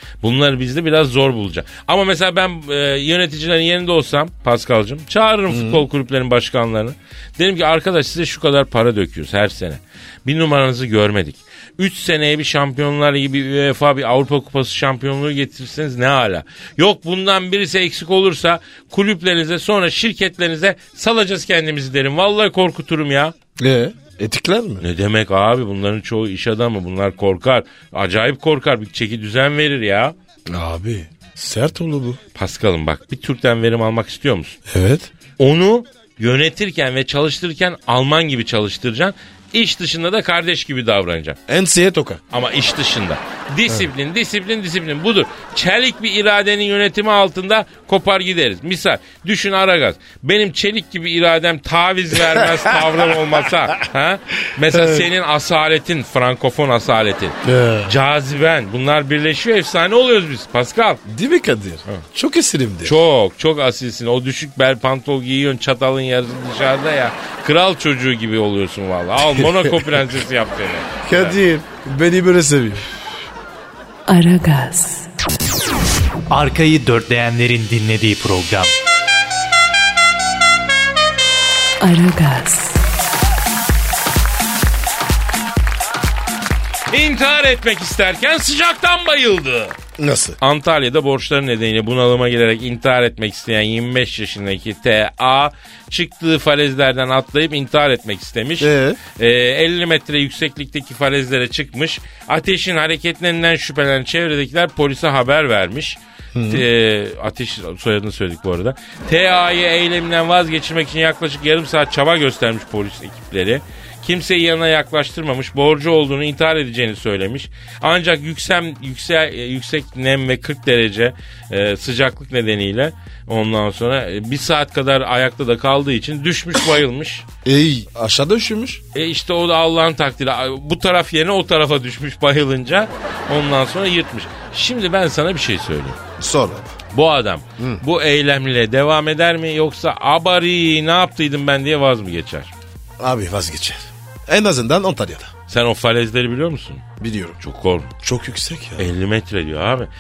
Bunları bizde biraz zor bulacak. Ama mesela ben e, yöneticilerin yerinde olsam Pascal'cığım çağırırım futbol kulüplerinin başkanlarını. Derim ki arkadaş size şu kadar para döküyoruz her sene. Bir numaranızı görmedik. 3 seneye bir şampiyonlar gibi UEFA bir Avrupa Kupası şampiyonluğu getirseniz ne hala. Yok bundan birisi eksik olursa kulüplerinize sonra şirketlerinize salacağız kendimizi derim. Vallahi korkuturum ya. ee, etikler mi? Ne demek abi bunların çoğu iş adamı bunlar korkar. Acayip korkar bir çeki düzen verir ya. E, Abi sert oldu bu. Paskal'ım bak bir Türk'ten verim almak istiyor musun? Evet. Onu yönetirken ve çalıştırırken Alman gibi çalıştıracaksın. İş dışında da kardeş gibi davranacaksın. Enseye toka. Ama iş dışında. Disiplin, disiplin, disiplin budur. Çelik bir iradenin yönetimi altında kopar gideriz. Misal düşün Aragaz. Benim çelik gibi iradem taviz vermez tavrım olmasa. Ha? Mesela senin asaletin, frankofon asaletin. Evet. Caziben. Bunlar birleşiyor efsane oluyoruz biz Pascal. Değil mi Kadir? Çok esirimdi. Çok çok asilsin. O düşük bel pantol giyiyorsun çatalın yarısı dışarıda ya. Kral çocuğu gibi oluyorsun vallahi. Al Monaco prensesi yap beni. Kadir beni böyle seviyor. Aragaz, Arkayı dörtleyenlerin dinlediği program. Aragaz, İntihar etmek isterken sıcaktan bayıldı. Nasıl? Antalya'da borçları nedeniyle bunalıma girerek intihar etmek isteyen 25 yaşındaki T.A. çıktığı falezlerden atlayıp intihar etmek istemiş. Ee? Ee, 50 metre yükseklikteki falezlere çıkmış. Ateşin hareketlerinden şüphelenen çevredekiler polise haber vermiş. Ee, ateş soyadını söyledik bu arada. TA'yı eyleminden vazgeçirmek için yaklaşık yarım saat çaba göstermiş polis ekipleri. Kimseyi yanına yaklaştırmamış, borcu olduğunu intihar edeceğini söylemiş. Ancak yüksem, yüksel, e, yüksek nem ve 40 derece e, sıcaklık nedeniyle ondan sonra e, bir saat kadar ayakta da kaldığı için düşmüş bayılmış. Ey aşağıda üşümüş. E işte o da Allah'ın takdiri. Bu taraf yerine o tarafa düşmüş bayılınca ondan sonra yırtmış. Şimdi ben sana bir şey söyleyeyim. Sor abi. Bu adam bu eylemle devam eder mi yoksa abari ne yaptıydım ben diye vaz mı geçer? Abi vazgeçer. En azından Antalya'da. Sen o falezleri biliyor musun? Biliyorum. Çok kork. Çok yüksek ya. 50 metre diyor abi.